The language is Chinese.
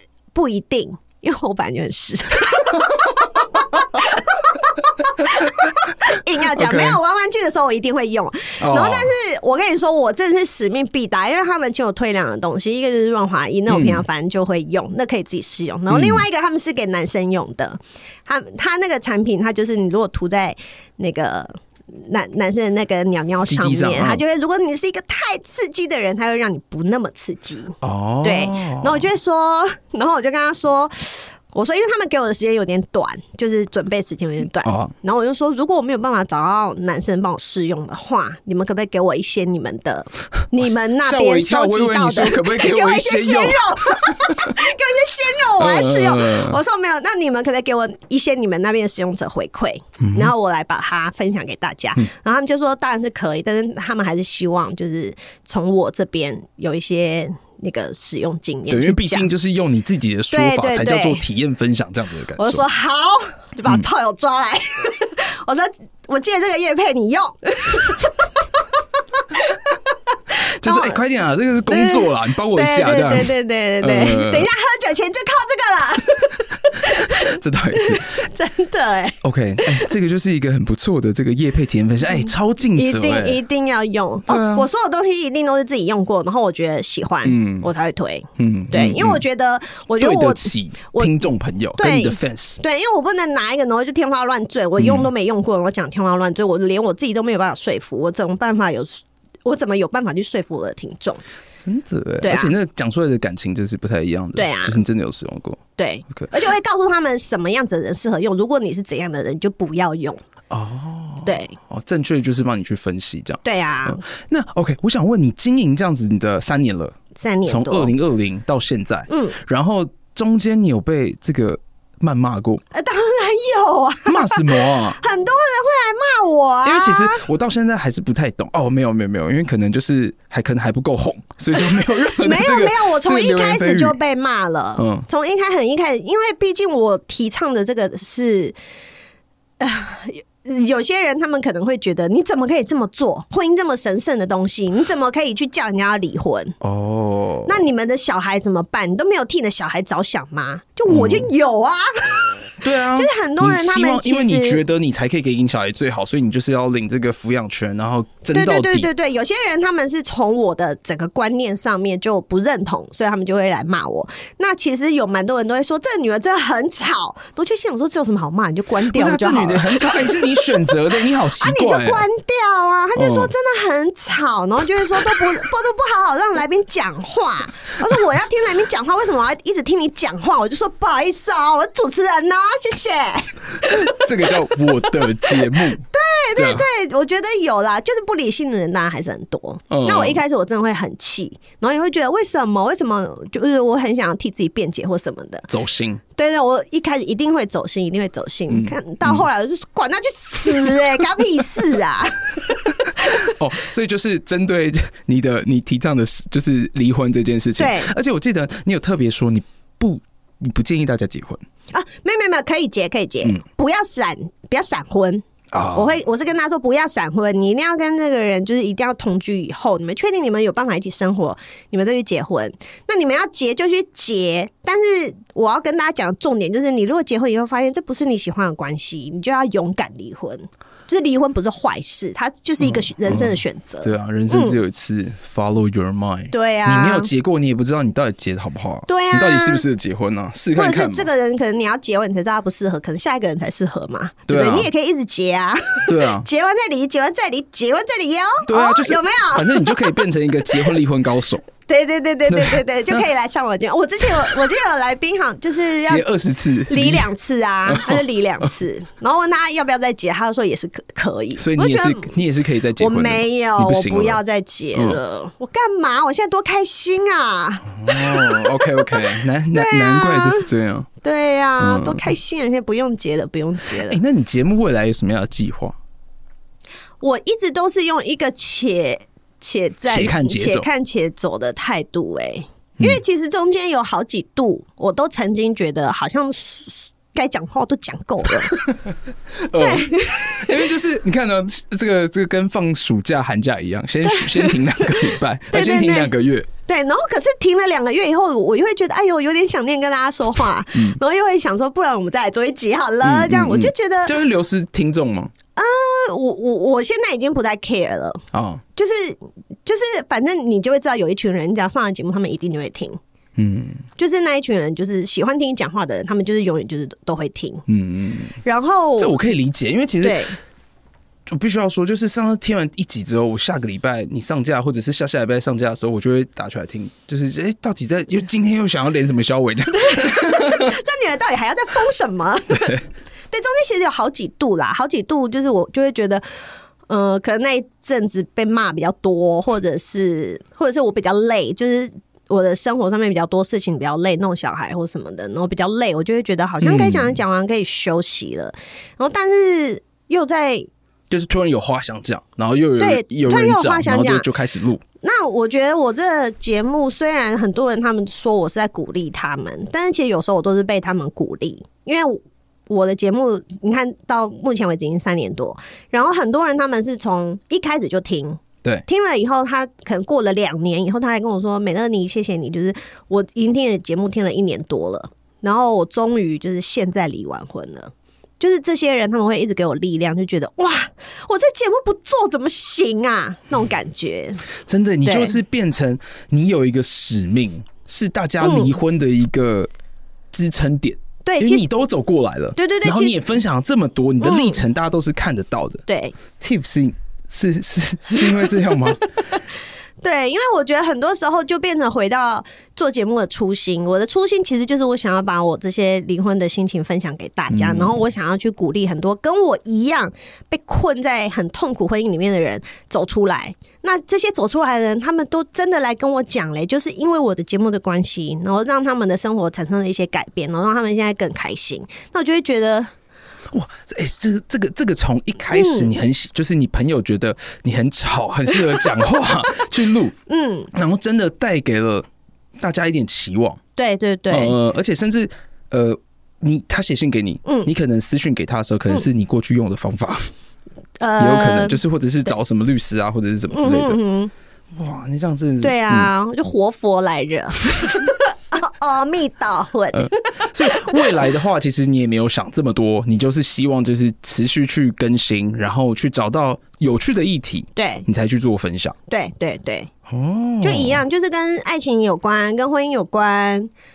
不一定，因为我本来就 很湿。硬要讲 OK 没有玩玩具的时候我一定会用，哦然后但是我跟你说，我真的是使命必达，因为他们就有推两个东西，一个就是润滑液，那我平常反正就会用，那可以自己试用。嗯然后另外一个他们是给男生用的，他他那个产品，它就是你如果涂在那个。男男生的那个鸟鸟上鸡鸡上面，嗯他就会。如果你是一个太刺激的人，他会让你不那么刺激。哦，对，然后我就会说， 然后我就跟他说，我说因为他们给我的时间有点短，就是准备时间有点短，哦然后我就说，如果我没有办法找到男生帮我试用的话，你们可不可以给我一些你们 的，你们那吓我边一跳收集我以为到你说的，可不可以给 给我我一一些些鲜肉，用给 我一些鲜肉，我来试嗯用。我说没有，那你们可不可以给我一些你们那边的使用者回馈，嗯然后我来把它分享给大家？然后他们就说当然是可以，但是他们还是希望就是从我这边有一些那个使用经验。对，因为毕竟就。就是用你自己的说法对对才叫做对体验分享这样子的感受。我就说好，就把炮友抓来。 我说我借这个叶配 你用，就是哎，快点啊，这个是工作啦，你帮我一下这对样。对对对对对，呃等一下喝酒前就靠 这倒也是这个了， 真的哎、 OK，哎，这个就是一个很不错的这个业配体验分享，哎，超尽一责定一哎，定要用、哦！我所有东西一定都是自己用过，然后我觉得喜欢，我才会推。嗯，对，嗯因为我觉得，我觉得对我得起我听众朋友对跟你的 fans，对，因为我不能拿一个，然后就天花乱坠，我嗯用都没用过，然后讲天花乱坠，我连我自己都没有办法说服，我怎么办法有？我怎么有办法去说服我的听众？真的哎，对而啊且那讲出来的感情就是不太一样的，对啊就是你真的有使用过。对 OK 而且我会告诉他们什么样子的人适合用。如果你是怎样的人，你就不要用。哦嗯对哦，正确就是帮你去分析这样。对啊，那 OK，我想问你，经营这样子你的三年了，三年从多二，零二零到现在，嗯，然后中间你有被这个谩骂 过？呃，当然有啊，骂什么啊？很多人会来骂我啊，因为其实我到现在还是不太懂哦，没有没有没有，因为可能就是还可能还不够红，所以说没有任何的 没有这个没有，我从这个一流言开蜚始语就被骂了。嗯从一开很一开始，因为毕竟我提倡的这个是， 呃，有有些人他们可能会觉得你怎么可以这么做？婚姻这么神圣的东西，你怎么可以去叫人家要离婚？哦，那你们的小孩怎么办？你都没有替你的小孩着想吗？就我就有啊，嗯对啊， 就是很多人你他希们望其因为你实觉得你才可以给你小孩最好，所以你就是要领这个抚养权，然后争对到对底。对对对，有些人他们是从我的整个观念上面就不认同，所以他们就会来骂我。那其实有蛮多人都会说，这女儿真的很吵，我就心想说，这有什么好骂？你就关不掉是、啊、就这好女的了。很吵，也是你选择的，你好奇啊，你就怪、欸。关掉啊！他就说嗯真的很吵，然后就会说都不 不都不好好让来宾讲话。我说我要听来宾讲话，为什么我要一直听你讲话？我就说不好意思哦，我是主持人哦，谢谢。这个叫我的节目。对对对， 对，我觉得有啦，就是不理性的人当然还是很多。嗯那我一开始我真的会很气，然后也会觉得为什么？为什么？就是我很想要替自己辩解或什么的。走心。对对，我一开始一定会走心，一定会走心。嗯看到后来我就说管他去 死哎、欸，干屁事啊！哦，所以就是针对你的你提倡的是就是离婚这件事情。对而且我记得你有特别说你不你不建议大家结婚啊，没有没有没有，可以结可以结，嗯不要闪，不要闪婚。啊我会，我是跟他说不要闪婚，你一定要跟那个人，就是一定要同居以后，你们确定你们有办法一起生活，你们再去结婚。那你们要结就去结，但是我要跟大家讲重点就是，你如果结婚以后发现这不是你喜欢的关系，你就要勇敢离婚。就是离婚不是坏事，它就是一个选人生的选择。对啊，人生只有一次、f o l l o w your mind。呃嗯对啊，嗯你没有结过，你也不知道你到底结的好不好。对啊你到底适不适合结婚呢、啊？试或看者是看嘛。这个人可能你要结婚你才知道他不适合，可能下一个人才适合嘛，对不对啊对？你也可以一直结啊。对 啊，结完再离，结完再离，结完再离哦。对啊，哦就是有没有？反正你就可以变成一个结婚离婚高手，对对对对对对 对，就可以来上我节目。我之前有我之前有来宾，好像就是 要结二哦十次离，两次啊，他就离两 次，然后问他要不要再结，他就说也是可可以。所以我你就也觉得是你也是可以再结我婚的。没有，你不我行不了嗯要再结了。我干嘛？我现在多开心啊！哦，OK OK，难 难、难怪就是这样。对呀、嗯多开心啊！现在不用结了，不用结了哎、。那你节目未来有什么样的计划？我一直都是用一个且且在且看且嗯走看且走的态度、哎，因为其实中间有好几度，我都曾经觉得好像该讲话都讲够了， 哦，因为就是你看呢，这个这个跟放暑假寒假一样，先先停两个礼 拜，呃对对先停对两个月，对，然后可是停了两个月以后，我又会觉得哎呦有点想念跟大家说话，然后又会想说不然我们再来做一集好嗯了，嗯这样我嗯就觉得就会流失听众嘛。呃我我我现在已经不太 care 了，哦，就是就是反正你就会知道有一群人，你只要上了节目，他们一定就会听。嗯就是那一群人，就是喜欢听你讲话的人，他们就是永远就是都会听。嗯嗯，然后这我可以理解，因为其实对我必须要说，就是上次听完一集之后，我下个礼拜你上架，或者是下下礼拜上架的时候，我就会打出来听，就是哎、诶到底在又今天又想要连什么消尾这样？ 这女的到底还要再封什么？对，中间其实有好几度啦，好几度就是我就会觉得。呃，可能那一阵子被骂比较多，或者是，或者是我比较累，就是我的生活上面比较多事情，比较累，弄小孩或什么的，然后比较累，我就会觉得好像该讲的讲完，可以休息了。然后，但是又在就是突然有话想讲，然后又有对有突然人有话讲，然想后就讲就开始录。那我觉得我这节目虽然很多人他们说我是在鼓励他们，但是其实有时候我都是被他们鼓励，因为我我的节目你看到目前为止已经三年多，然后很多人他们是从一开始就听。对听了以后，他可能过了两年以后，他来跟我说：“美乐你，谢谢你，就是我已经听你的节目听了一年多了，然后我终于就是现在离完婚了。”就是这些人他们会一直给我力量，就觉得哇，我这节目不做怎么行啊？那种感觉。真的，你对就是变成你有一个使命，是大家离婚的一个支撑点，对，因嗯哎其为实你都走过来了，对对对然后其实你也分享了这么多，你的历程大家都是看得到的。对 Tips 是是是是因为这样吗？对，因为我觉得很多时候就变成回到做节目的初心。我的初心其实就是我想要把我这些离婚的心情分享给大嗯家，然后我想要去鼓励很多跟我一样被困在很痛苦婚姻里面的人走出来。那这些走出来的人，他们都真的来跟我讲嘞，就是因为我的节目的关系，然后让他们的生活产生了一些改变，然后让他们现在更开心。那我就会觉得，哇，哎、这个这个这个从一开始你很喜，嗯就是你朋友觉得你很吵，很适合讲 话去录，嗯，然后真的带给了大家一点期望。对对对，呃，而且甚至呃，你他写信给你，嗯你可能私讯给他的时候，可能是你过去用的方法，呃， 也有可能就是或者是找什么律师啊，或者是什么之类的。嗯嗯哇，你这样真的是对啊，嗯就活佛来着。 阿弥陀佛，嗯 所以未来的话，其实你也没有想这么多，你就是希望就是持续去更新，然后去找到有趣的议题，对你才去做分享。对对对，哦，就一样，就是跟爱情有关，跟婚姻有关，